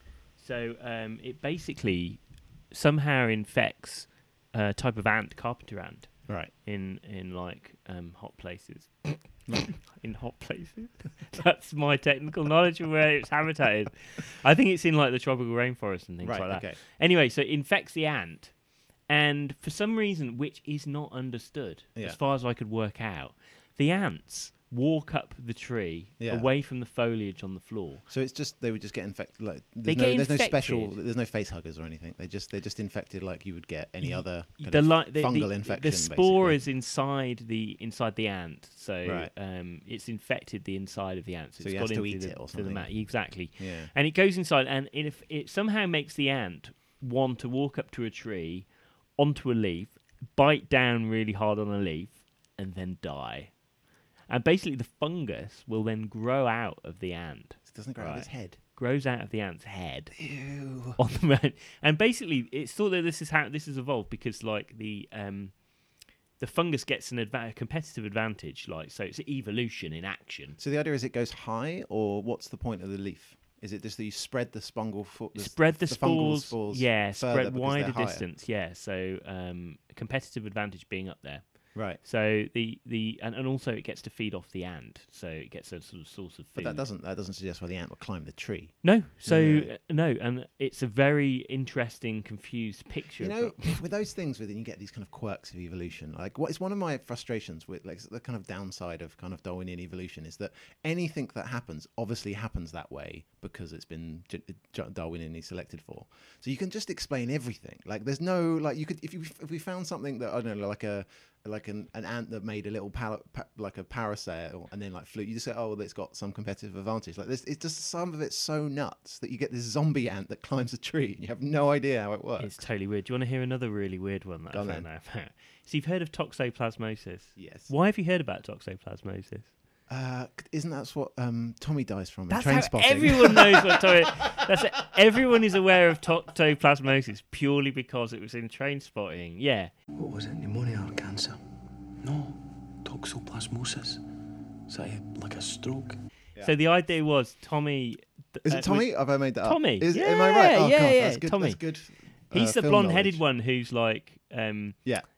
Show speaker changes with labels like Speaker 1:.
Speaker 1: So um, it basically somehow infects a type of ant, carpenter ant,
Speaker 2: Right.
Speaker 1: in in like um, hot places. in hot places. That's my technical knowledge of where its habitat is. I think it's in like the tropical rainforest and things
Speaker 2: Right,
Speaker 1: like that.
Speaker 2: okay.
Speaker 1: Anyway, so it infects the ant, and for some reason, which is not understood
Speaker 2: Yeah.
Speaker 1: as far as I could work out, the ants walk up the tree
Speaker 2: Yeah.
Speaker 1: away from the foliage on the floor.
Speaker 2: So it's just they would just get infected. Like there's
Speaker 1: They
Speaker 2: no,
Speaker 1: get
Speaker 2: there's no special.
Speaker 1: infected.
Speaker 2: There's no face huggers or anything. They just they're just infected like you would get any other kind
Speaker 1: the
Speaker 2: of
Speaker 1: li- the,
Speaker 2: fungal
Speaker 1: the,
Speaker 2: infection.
Speaker 1: The spore
Speaker 2: basically.
Speaker 1: is inside the inside the ant, so
Speaker 2: Right.
Speaker 1: um, it's infected the inside of the ant. So,
Speaker 2: So
Speaker 1: it's
Speaker 2: you
Speaker 1: got
Speaker 2: have to
Speaker 1: into
Speaker 2: eat
Speaker 1: the,
Speaker 2: it or
Speaker 1: to the
Speaker 2: something.
Speaker 1: mat. Exactly.
Speaker 2: Yeah.
Speaker 1: And it goes inside, and it, if it somehow makes the ant want to walk up to a tree, onto a leaf, bite down really hard on a leaf, and then die. And basically, the fungus will then grow out of the ant.
Speaker 2: It doesn't grow out of its
Speaker 1: Right.
Speaker 2: head.
Speaker 1: Grows out of the ant's head
Speaker 2: Ew.
Speaker 1: on the man. And basically, it's thought that this is how this has evolved because, like, the um, the fungus gets an adva- a competitive advantage. Like, so it's evolution in action.
Speaker 2: So the idea is it goes high, or what's the point of the leaf? Is it just that you spread the spongal fo- the,
Speaker 1: spread the,
Speaker 2: fungal
Speaker 1: spores,
Speaker 2: spores
Speaker 1: yeah,
Speaker 2: further
Speaker 1: spread
Speaker 2: because they're
Speaker 1: wider
Speaker 2: higher?
Speaker 1: distance, yeah. So um, competitive advantage being up there.
Speaker 2: Right.
Speaker 1: So the the and, and also it gets to feed off the ant, so it gets a sort of source of food.
Speaker 2: But that doesn't that doesn't suggest why the ant would climb the tree.
Speaker 1: No, so
Speaker 2: Yeah.
Speaker 1: uh, no, and it's a very interesting, confused picture.
Speaker 2: You know,
Speaker 1: but-
Speaker 2: with those things within, you get these kind of quirks of evolution. Like, what is one of my frustrations with, like, the kind of downside of kind of Darwinian evolution is that anything that happens obviously happens that way because it's been j- j- Darwinianly selected for. So you can just explain everything. Like, there's no like you could if you if we found something that I don't know, like a like an, an ant that made a little pal- pa- like a parasail and then like flew. You just say, oh, well, it's got some competitive advantage. Like this, it's just some of it's so nuts that you get this zombie ant that climbs a tree and you have no idea how it works.
Speaker 1: It's totally weird. Do you want to hear another really weird one that
Speaker 2: Go
Speaker 1: I
Speaker 2: on
Speaker 1: found
Speaker 2: then.
Speaker 1: out about? So you've heard of toxoplasmosis?
Speaker 2: Yes.
Speaker 1: Why have you heard about toxoplasmosis?
Speaker 2: Uh, c- isn't that what um, Tommy dies from? in
Speaker 1: That's
Speaker 2: train
Speaker 1: how
Speaker 2: spotting.
Speaker 1: everyone knows what to- That's it. everyone is aware of toxoplasmosis purely because it was in train spotting. Yeah.
Speaker 3: What was it? Pneumonia or cancer? No, toxoplasmosis. Is that a- like a stroke?
Speaker 1: So the idea was Tommy. th-
Speaker 2: Is
Speaker 1: uh,
Speaker 2: it
Speaker 1: was-
Speaker 2: Tommy? Have I made that up?
Speaker 1: Tommy.
Speaker 2: Is, am I right?
Speaker 1: Yeah,
Speaker 2: Oh,
Speaker 1: yeah,
Speaker 2: God,
Speaker 1: yeah,
Speaker 2: That's good.
Speaker 1: Tommy.
Speaker 2: That's good
Speaker 1: he's
Speaker 2: uh,
Speaker 1: the
Speaker 2: film
Speaker 1: blonde-headed
Speaker 2: knowledge.
Speaker 1: one who's like. Um,
Speaker 2: Yeah.